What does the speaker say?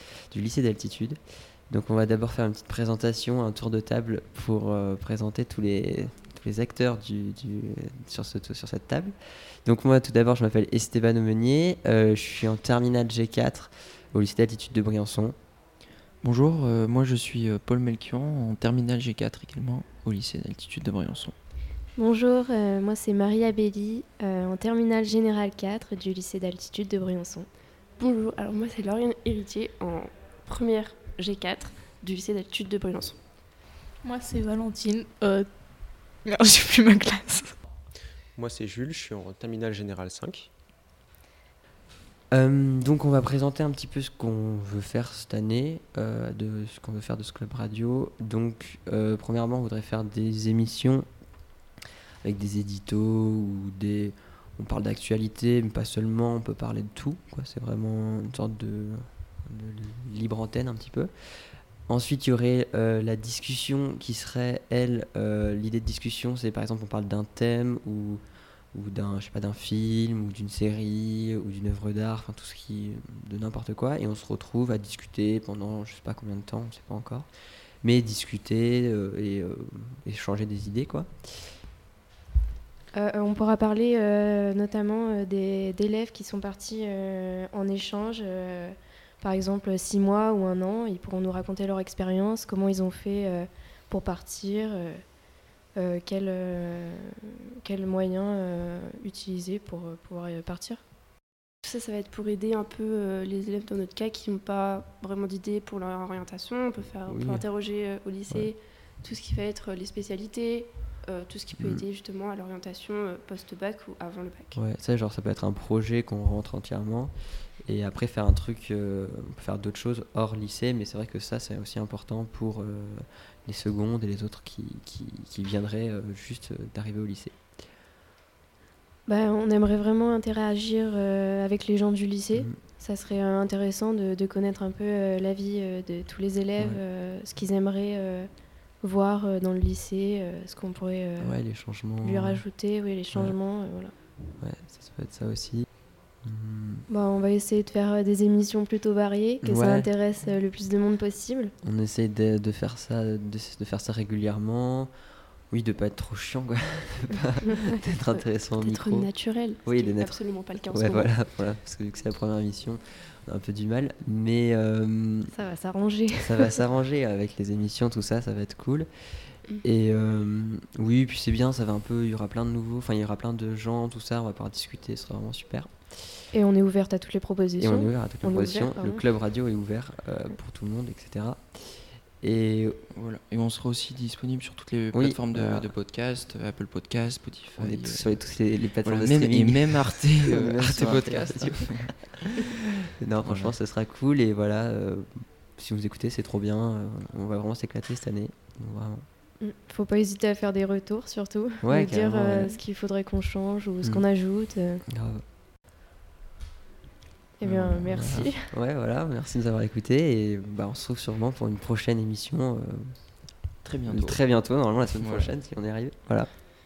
du lycée d'altitude. Donc on va d'abord faire une petite présentation, un tour de table pour euh, présenter tous les, acteurs sur, ce- sur cette table. Donc moi tout d'abord je m'appelle Esteban Aumenier, je suis en terminale G4 au lycée d'altitude de Briançon. Bonjour, moi je suis Paul Melchion, en terminale G4 également, au lycée d'altitude de Briançon. Bonjour, euh, moi c'est Marie Abelli, euh, en terminale générale 4 du lycée d'altitude de Briançon. Bonjour, alors moi c'est Lauriane Héritier en première G4 du lycée d'altitude de Briançon. Moi, c'est Valentine. Euh... Merde, j'ai plus ma classe. Moi, c'est Jules, je suis en terminale générale 5. Euh, donc on va présenter un petit peu ce qu'on veut faire cette année, euh, de ce qu'on veut faire de ce club radio. Donc euh, premièrement on voudrait faire des émissions avec des éditos ou des... On parle d'actualité, mais pas seulement, on peut parler de tout. C'est vraiment une sorte de, libre antenne un petit peu. Ensuite, il y aurait euh, la discussion qui serait, elle, euh, l'idée de discussion, c'est par exemple on parle d'un thème ou ou d'un je sais pas d'un film ou d'une série ou d'une œuvre d'art enfin tout ce qui de n'importe quoi et on se retrouve à discuter pendant je sais pas combien de temps on sait pas encore mais discuter euh, et échanger des idées quoi Euh, on pourra parler euh, notamment euh, des- d'élèves qui sont partis euh, en échange, euh, par exemple six mois ou un an. Ils pourront nous raconter leur expérience, comment ils ont fait euh, pour partir, euh, euh, quels euh, moyens euh, utiliser pour euh, pouvoir partir. Tout ça, ça va être pour aider un peu euh, les élèves dans notre cas qui n'ont pas vraiment d'idée pour leur orientation. On peut, faire, on Oui. peut interroger euh, au lycée tout ce qui va être euh, les spécialités, euh, tout ce qui peut Mm. aider justement à l'orientation euh, post-bac ou avant le bac. ouais ça genre ça peut être un projet qu'on rentre entièrement et après faire un truc euh, on peut faire d'autres choses hors lycée mais c'est vrai que ça c'est aussi important pour euh, les secondes et les autres qui, qui, qui viendraient euh, juste d'arriver au lycée Bah, on aimerait vraiment interagir euh, avec les gens du lycée. Mhm. Ça serait euh, intéressant de, de connaître un peu euh, la vie euh, de tous les élèves, Ouais. euh, ce qu'ils aimeraient euh, voir euh, dans le lycée, euh, ce qu'on pourrait euh, ouais les changements lui rajouter, oui, les changements. voilà. ouais ça, peut être ça aussi. Bah, on va essayer de faire des émissions plutôt variées, que Ouais. ça intéresse le plus de monde possible. On essaye de, de faire ça, de, de faire ça régulièrement. Oui, de pas être trop chiant, quoi. De D'être intéressant au D'être micro. naturel. Oui, est d'être- absolument pas le cas en Ouais, voilà, voilà, parce que vu que c'est la première émission, on a un peu du mal. Mais euh, Ça va s'arranger. ça va s'arranger avec les émissions, tout ça, ça va être cool. Mm. Et euh, oui, puis c'est bien, ça va un peu, il y aura plein de nouveaux, enfin il y aura plein de gens, tout ça, on va pouvoir discuter, ce sera vraiment super. Et on est ouverte à toutes les Et propositions. on est ouvert à toutes les On propositions. ouvert, Le club radio est ouvert euh, pour tout le monde, etc. Et Voilà. Et on sera aussi disponible sur toutes les Oui, plateformes de, podcast, euh, Apple Podcast, Spotify. on est euh, tous sur les- toutes les, les plateformes voilà, de même, et même Arte, euh, Même Arte Podcast. Non, franchement, ce sera cool. Et voilà, euh, si vous écoutez, c'est trop bien. euh, on va vraiment s'éclater cette année. Vraiment. Mm. Faut pas hésiter à faire des retours surtout, Ouais, dire euh, ouais. ce qu'il faudrait qu'on change ou ce Mm. qu'on ajoute. euh. Grave. Eh bien, Euh, merci. Ouais, voilà, merci de nous avoir écoutés. Et bah, on se retrouve sûrement pour une prochaine émission euh, Très bientôt. très bientôt, normalement la semaine Voilà. prochaine, si on est arrivé. Voilà,